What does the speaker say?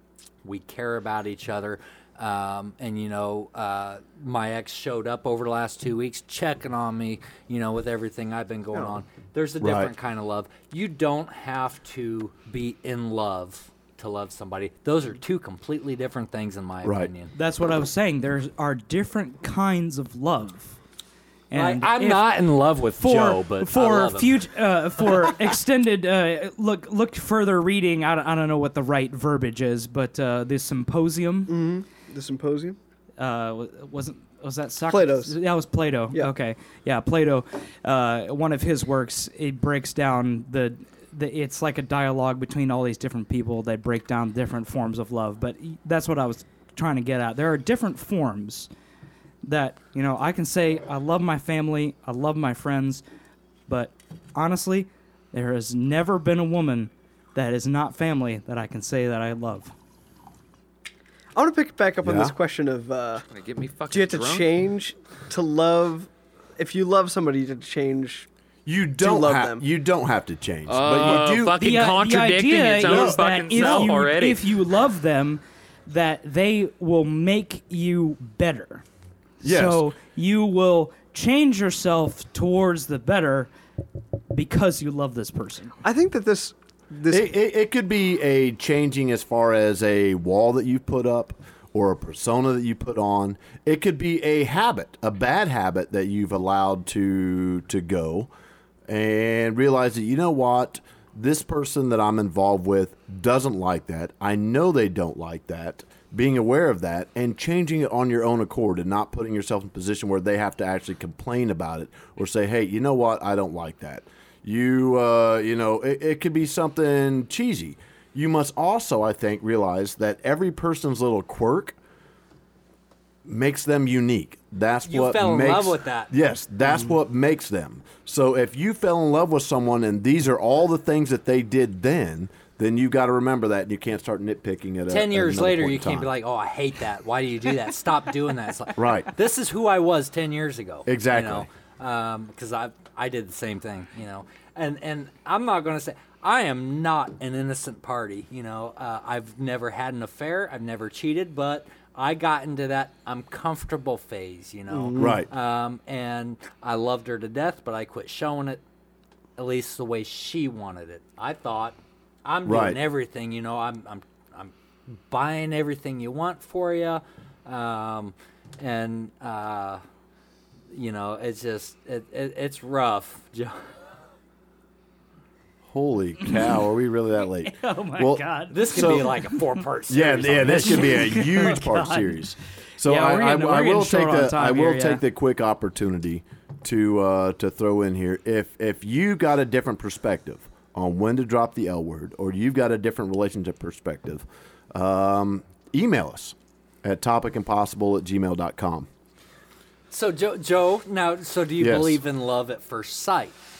We care about each other. Um, and you know, uh, my ex showed up over the last two weeks checking on me. You know, with everything I've been Oh. going on. There's a Right. different kind of love. You don't have to be in love to love somebody. Those are two completely different things, in my Right. opinion. That's what I was saying. There are different kinds of love. Like, And I'm if- not in love with for Joe, but I for love him. future uh, for extended uh, look look further reading. I don't, I don't know what the right verbiage is, but uh, the symposium The symposium. uh, wa- wasn't was that Socrates? Plato's. That was Plato. Yeah. Okay, yeah, Plato. Uh, one of his works it breaks down the. The, it's like a dialogue between all these different people that break down different forms of love. But y- that's what I was trying to get at. There are different forms that you know I can say I love my family, I love my friends, but honestly, there has never been a woman that is not family that I can say that I love. I want to pick back up on this Yeah. question of uh, Gonna get me fucking do you have to drunk? change to love? If you love somebody, you have to change. You don't love have them. you don't have to change, Oh, but you do. fucking i- contradicting its own uh, is that fucking if self you, already. If you love them, that they will make you better. Yes. So you will change yourself towards the better because you love this person. I think that this this It, it, it could be a changing as far as a wall that you put up or a persona that you put on. It could be a habit, a bad habit that you've allowed to to go and realize that you know what this person that I'm involved with doesn't like that. I know they don't like that. Being aware of that and changing it on your own accord and not putting yourself in a position where they have to actually complain about it or say, "Hey, you know what? I don't like that." You, uh, you know, it, it could be something cheesy. You must also, I think, realize that every person's little quirk makes them unique. That's You what fell in makes, love with that. Mm. Yes, that's what makes them. So if you fell in love with someone and these are all the things that they did then, then you got to remember that and you can't start nitpicking it. Ten years later, you can't be like, "Oh, I hate that. Why do you do that? Stop doing that." It's like, Right. This is who I was ten years ago. Exactly. Because I I did the same thing. You know, and and I'm not gonna say I am not an innocent party. You know, uh, I've never had an affair. I've never cheated, but I got into that I'm comfortable phase. You know, Mm-hmm. Right. Um, and I loved her to death, but I quit showing it at least the way she wanted it. I thought I'm Right. doing everything, you know, I'm I'm I'm buying everything you want for you, um, and uh, you know, it's just it, it it's rough. Jo- "Holy cow, are we really that late?" Oh my Well, God. This could So- be like a four part series. Yeah, yeah, on this could be a huge part series. So Oh, Yeah, I, we're I, getting- I we're will getting short take on the time I will here, yeah. take the quick opportunity to uh, to throw in here. If if you got a different perspective on when to drop the L word, or you've got a different relationship perspective, um, email us at topicimpossible at gmail.com. So Joe, Joe, now, so do you Yes. believe in love at first sight?